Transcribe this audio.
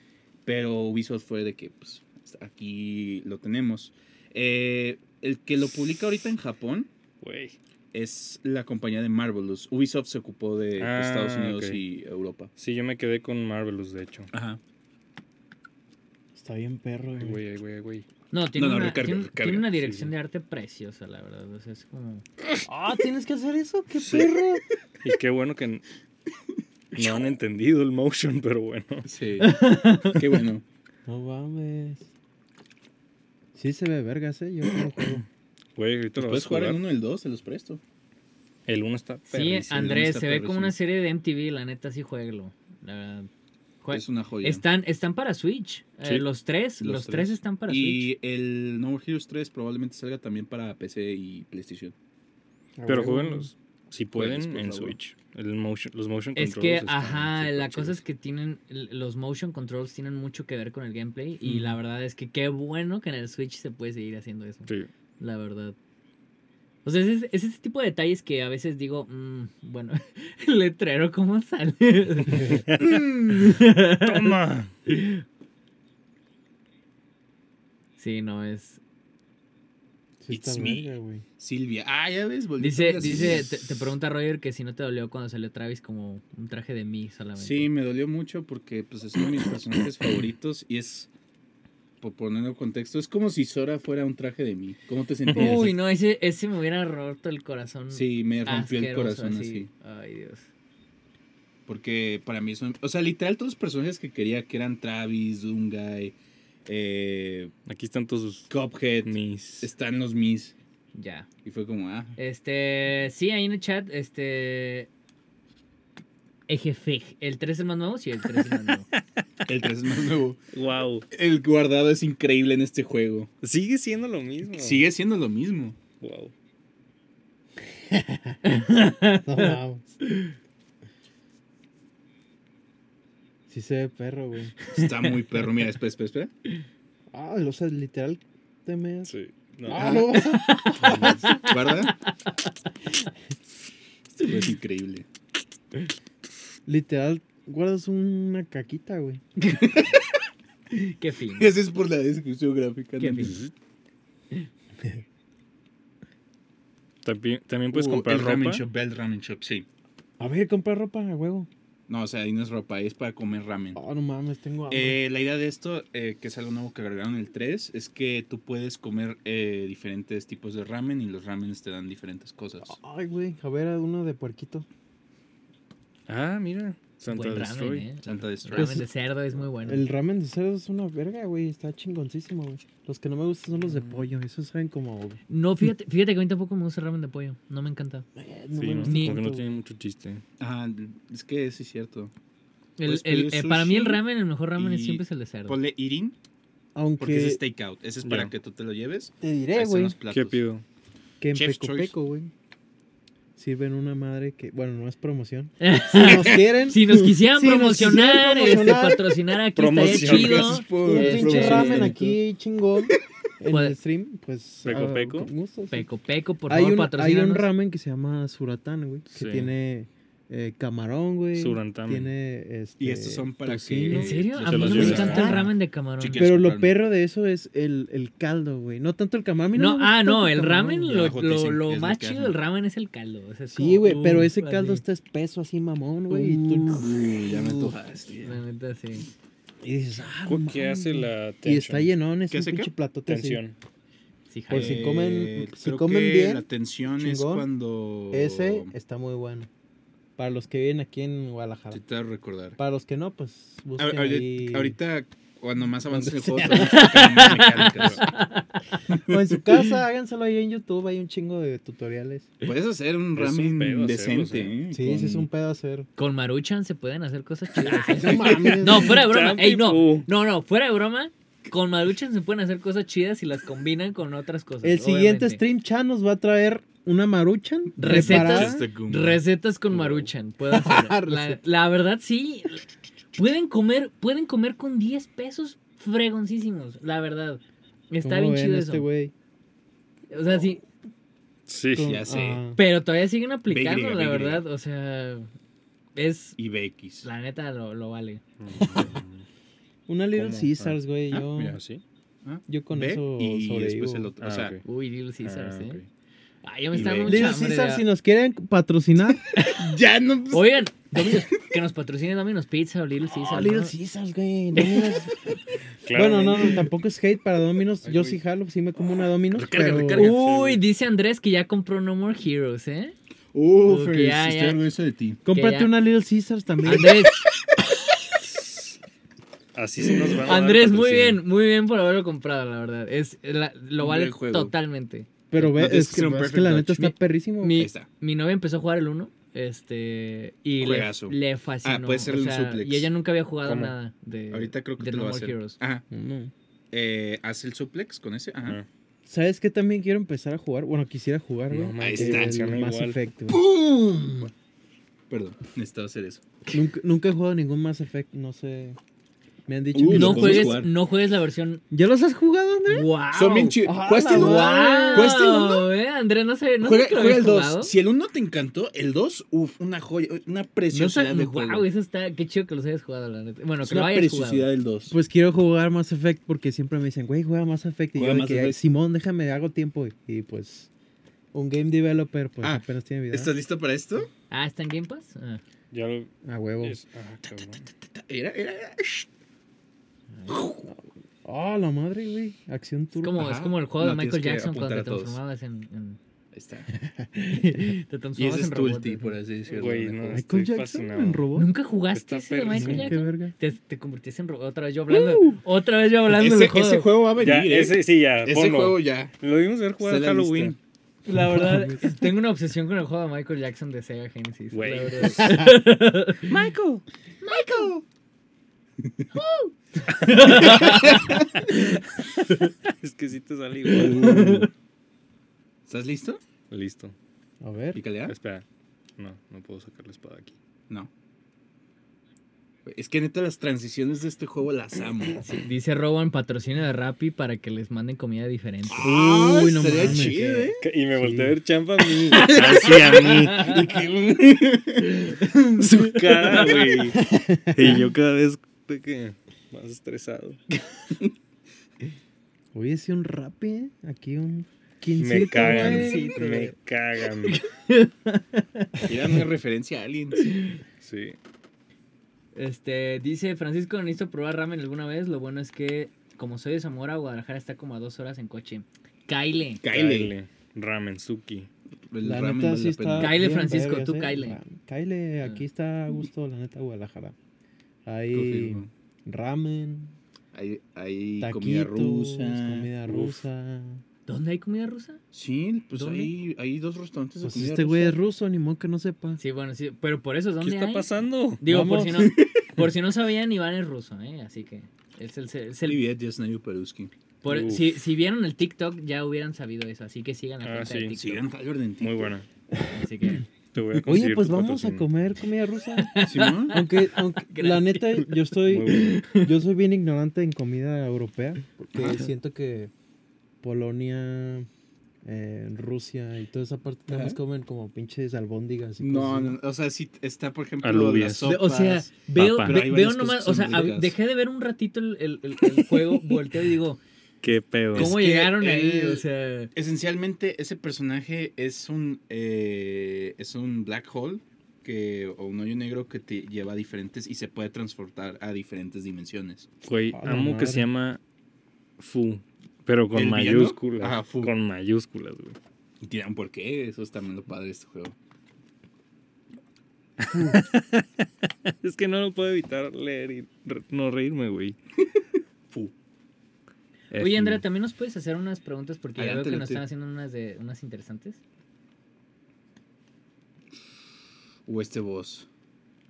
pero Ubisoft fue de que, pues, hasta aquí lo tenemos. Eh, el que lo publica ahorita en Japón Güey. es la compañía de Marvelous. Ubisoft se ocupó de Ah, Estados Unidos ok. y Europa. Sí, yo me quedé con Marvelous, de hecho. Ajá. Está bien perro, Ay, güey. güey, ay, güey, ay, güey. No, tiene, No, no, una, recarga, tiene, recarga, tiene una sí, dirección sí. de arte preciosa, la verdad. O sea, es como Ah, tienes que hacer eso, qué perro. Y qué bueno que. No han entendido el motion, pero bueno. Sí. Qué bueno. No mames. Sí se ve vergas, eh. Yo no juego. Güey, ahorita lo vas Puedes a jugar jugar. en uno el dos, se los presto. El uno está Sí, Perrísimo, Andrés, está se ve como perrísimo. una serie de MTV, la neta, sí, jueguelo. La verdad. Jue- Es una joya. Están, están para Switch. eh, Sí, los tres, los, los tres. tres. están para Switch. y el No More Heroes 3 probablemente salga también para PC y PlayStation. ah, Pero jueguenlos, si pueden, Jueguenlos, por en favor. Switch. El motion, los motion Es controls que, están ajá, súper la cosa chidos. es que tienen, l- los motion controls tienen mucho que ver con el gameplay y la verdad es que qué bueno que en el Switch se puede seguir haciendo eso, Sí. la verdad. O sea, es, es- es ese tipo de detalles que a veces digo, mm, bueno, el letrero, ¿cómo sale? Mm. ¡Toma! sí, no, es... Sí está It's me. verga, güey. Silvia. Ah, ya ves, volví a Dice, hablar así. dice te, te pregunta Roger que si no te dolió cuando salió Travis como un traje de mí solamente. Sí, me dolió mucho porque pues es uno de mis personajes favoritos y es, por ponerlo en contexto, es como si Sora fuera un traje de mí. ¿Cómo te sentías? Uy, no, ese, ese me hubiera roto el corazón. Sí, me rompió el asqueroso, corazón así. Ay, Dios. Porque para mí son, o sea, literal todos los personajes que quería, que eran Travis, Doomguy, eh, Aquí están todos sus Cuphead, mis. están los Mis. Ya. Y fue como, ah, Este, sí, ahí en el chat, este... Ejefej. ¿El 3 es el más nuevo? Sí, el 3 es el más nuevo. el 3 es más nuevo. Wow. El guardado es increíble en este juego. Sigue siendo lo mismo. Sigue siendo lo mismo. Wow. No mames. Sí se ve perro, güey. Está muy perro. Mira, espera, espera, espera. Ah, o sea, literal te meas. Sí. No. Ah, no. ¿Guarda? Este juego es increíble. Literal, guardas una caquita, güey. Qué fin. Ese es por la descripción gráfica. Qué ¿no? fin. También, también puedes Uh, comprar el ramen ropa. shop, ve al ramen shop, sí. A ver, compra ropa a huevo. No, o sea, ahí no es ropa, ahí es para comer ramen. Ah, no mames, tengo hambre. Eh, la idea de esto, eh, que es algo nuevo que agregaron en el 3, es que tú puedes comer eh, diferentes tipos de ramen y los ramenes te dan diferentes cosas. Ay, güey, a ver, uno de puerquito. Ah, mira. Santa Buen ramen, Destroy. ¿eh? Santa Destroy. Ramen de cerdo es muy bueno. El ramen de cerdo es una verga, güey. Está chingoncísimo, güey. Los que no me gustan son los de pollo. Esos saben como. eh, No, fíjate, fíjate que a mí tampoco me gusta el ramen de pollo. No me encanta. no Sí, me no, gustan Ni- porque no tanto, tiene mucho chiste. Ah, es que sí es cierto. El- Pues, Puedes el- pedir eh, para mí el sushi ramen, el mejor ramen es y siempre es el de cerdo. Ponle eating, güey. porque ese Aunque es stakeout. Ese es para Ya. que tú te lo lleves. te Ahí diré, están güey, los platos. ¿Qué pido? que en Chef's Peco Choice. Peco, güey, sirven una madre que. Bueno, no es promoción. Si nos quieren. Si nos quisieran si nos promocionar, quisieran este, promocionar, patrocinar aquí, estaría Promoción, chido. gracias por este Un Eh, pinche sí. ramen aquí chingón en Pues- el stream, pues. Peco ah, Peco. con gusto, sí. Peco, peco, por hay, favor, un, hay patrocínanos. un ramen que se llama Suratán, güey, que Sí. tiene eh, camarón, güey. Surantamen. Tiene este, Y estos son para que- tocino. Eh, pues ¿En serio? Yo A se mí los no me llevo. encanta el Ah. ramen de camarón. Si quieres Pero lo comprarme. perro de eso es el, el caldo, güey. No tanto el camarón. A mí no No, me gusta ah, no, tanto el ramen, camarón. lo, Abajo te lo- dicen lo qué es lo más que chido hacen. del ramen es el caldo. o sea, es Sí, como, uh, güey, pero uf, ese caldo así. está espeso, así mamón, Ah, güey. Y, tú- Uy, ya me antojaste. La neta, sí. y dices, ah, no ¿Cu- ¿Qué mames, hace güey. la tensión? Y está llenón, es ¿Qué un hace qué? pinche platote así. Tensión. Sí, jala. Por si comen- Eh, si creo comen que bien, La tensión es chingón. cuando. Ese está muy bueno. Para los que viven aquí en Guadalajara. Sí, te voy a recordar. Para los que no, pues A- busquen ahorita- ahí- Ahorita, cuando más avances el juego, Cuando te voy a explicar mecánicas. O en su casa, háganselo ahí en YouTube, hay un chingo de tutoriales. Puedes hacer un Es un ramen pedo hacerlos, decente, ¿eh? Sí, sí es un pedo hacer. Con Maruchan se pueden hacer cosas chidas. ¿eh? No mames. No, fuera de broma. Champi, Ey, no. pu. No, no, fuera de broma. Con Maruchan se pueden hacer cosas chidas y las combinan con otras cosas. El siguiente obviamente. stream Chan nos va a traer una maruchan. Recetas. preparada. Just a goon. Recetas con Wow. Maruchan. puedo Ah, hacer. La, la verdad, sí. Pueden comer, pueden comer con 10 pesos fregoncísimos. La verdad. Está ¿Cómo bien ven chido este eso. güey? O sea, sí. Sí. Con- Ya sé. ah, Pero todavía siguen aplicando, Big la Liga, Big verdad. O sea, es. Y BX. La neta lo, lo vale. una Little ¿Cómo? Caesars, güey. Ah, yo, mira. ¿Sí? yo con B eso y sobrevivo. después el otro. Ah, o sea, ok. Uy, Little Caesars, Ah, eh. ok. Ay, ya me Y está ve- dando mucha Little hambre, Caesars, ya. si nos quieren patrocinar. ya no. Oigan, Domino's, que nos patrocine Domino's Pizza o Oh, Little Caesars. Ah, ¿no? Little Caesars, güey. Domino's. bueno, Claramente. no, no, tampoco es hate para Dominos. Ay, Yo güey. sí jalo, sí me como una Dominos. Recarga, pero... uh, recarga. Uy, dice Andrés que ya compró No More Heroes, ¿eh? Uy, Uf, Ok, Fers, ya, estoy ya. orgulloso de ti. Cómprate ya- una Little Caesars también. Andrés, Así sí nos van a dar Andrés, muy patrocinio. bien, muy bien por haberlo comprado, la verdad. Es, la- lo Un vale buen juego. totalmente. Pero ve, No te es, que, hicieron es que perfect la neta Dutch. está perrísimo. Mi, Ahí está. mi novia empezó a jugar el 1, este, y le, Juegazo. le fascinó. Ah, puede ser o un sea, suplex. Y ella nunca había jugado ¿Cómo? nada de Ahorita creo que de te lo No va a More hacer. Heroes. Ajá. No. Eh, haz el suplex con ese. Ajá. Ajá. ¿Sabes qué también quiero empezar a jugar? Bueno, quisiera jugar, güey. No, man, Ahí que está. el funciona Mass igual. Effect, güey. ¡Pum! Perdón, Ah. necesitaba hacer eso. Nunca, nunca he jugado ningún Mass Effect, no sé. Me han dicho. Uh, que No lo podemos juegues, jugar. no juegues la versión. ¿Ya los has jugado, Andrés? ¡Wow! Son bien chidos. Ah, ¿Jugaste el la uno? ¡Wow! ¿Jugaste el uno? eh, Andrés, no sé, no juega sé que lo juega el habías jugado. 2. Si el 1 te encantó, el 2, uff, una joya, una No sé, preciosidad de juego. wow, eso está, qué chido que los hayas jugado, la neta. Bueno, es que lo una hayas jugado. preciosidad del 2. Pues quiero jugar Mass Effect porque siempre me dicen, güey, juega Mass Effect. Y Juega yo de Mass que, "Ay, Effect. Simón, déjame, hago tiempo. Y, y, pues, un game developer, pues Ah, apenas tiene vida. ¿Estás listo para esto? Ah, ¿está en Game Pass? Ah, Ya lo- A huevo. es- ah, cabrón. Era, era, era. Ah, la madre, güey. Acción es, turbo. como, es Ajá. como el juego de No, Michael tienes que Jackson cuando te apuntar a todos. transformabas en... en- Ahí está. te transformabas Y ese Pues en es robot, Tulti, así. por así decirlo. Güey, mejor. no. Michael Estoy Jackson fascinado. en robot. ¿Nunca jugaste Está ese de No, Michael perrísimo. qué Jackson. verga. Te, te convertías en robot. Otra vez yo hablando. Otra vez yo hablando Uh. Ese, de juego. ese juego va a Ya, venir. eh. ese sí, ya. Ese ponlo. juego ya. Lo vimos ver jugar Está en la Halloween. lista. La verdad, tengo una obsesión con el juego de Michael Jackson de Sega Genesis. Güey. La verdad. Michael. Michael. Es que sí te sale igual. ¿Estás listo? Uh, Listo. A ver. Pícale A. Espera. No, no puedo sacar la espada aquí. No. Es que neta las transiciones de este juego las amo. Dice Rowan patrocinio de Rappi para que les manden comida diferente. Ah, Uy, no estaría mames. chido, ¿eh? Y me volteé a ver champa a mí. Así a mí. Su cara, güey. Y yo cada vez de que más estresado. Oye, sí, un rap, ¿eh? Aquí un Me 15. cagan. güey. Me cagan. Era una referencia a alguien. Sí. Este, dice Francisco, necesito probar ramen alguna vez. Lo bueno es que, como soy de Zamora, Guadalajara está como a dos horas en coche. Kyle. Kyle. Kyle. Ramen, Suki. El La ramen neta vale sí la pena. está. Kyle bien Francisco, vergas, tú eh. Kyle. Ah, Kyle, aquí Ah. está a gusto, la neta, Guadalajara. Hay Confirmo. ramen, Hay, hay taquitos, comida ah, rusa. comida Uf. rusa. ¿Dónde hay comida rusa? Sí, pues ¿Dónde? hay, hay dos restaurantes de Pues comida este rusa. güey es ¿eh? ruso, ni modo que no sepa. Sí, bueno, sí, pero por eso, ¿dónde ¿Qué está hay? pasando? Digo, por Vamos. si, no, por si no sabían, Iván es ruso, ¿eh? Así que es el... es el- Привет, я знаю по-русски. por- Uf. si, si vieron el TikTok, ya hubieran sabido eso. Así que sigan la Ah, cuenta de sí, TikTok. Sigan Tyler Dentito. Muy buena. Así que... Te voy a conseguir Oye, pues tu vamos a patrocinio. comer comida rusa. ¿Sí, no? Aunque, aunque la neta, yo Muy estoy, bueno. yo soy bien ignorante en comida europea. Porque Ajá. siento que Polonia, eh, Rusia y toda esa parte nada más Ajá. comen como pinches albóndigas. Y No, cosas no, o sea, sí está, por ejemplo, Alubias. las De- sopas. o sea, veo, papas. ve- Pero hay veo varias cosas nomás, que o sea, son a- ricas. dejé de ver un ratito el, el- el- el juego, volteo y digo, Qué pedo. ¿cómo que llegaron ahí? el- O sea, Esencialmente, ese personaje es un, eh, es un black hole que, o un hoyo negro que te lleva a diferentes y se puede transportar a diferentes dimensiones. Güey, A la amo que se madre. llama Fu, pero con ¿El villano? mayúsculas. Ajá, Fu. Con mayúsculas, güey. Y tiran por qué, eso es también lo padre de este juego. Es que no lo puedo evitar leer y re- no reírme, güey. Fu. Eh, oye, Andrea, Fu. también nos puedes hacer unas preguntas porque ya veo Adelante, que nos adelante. están haciendo unas, de, unas interesantes. O este boss.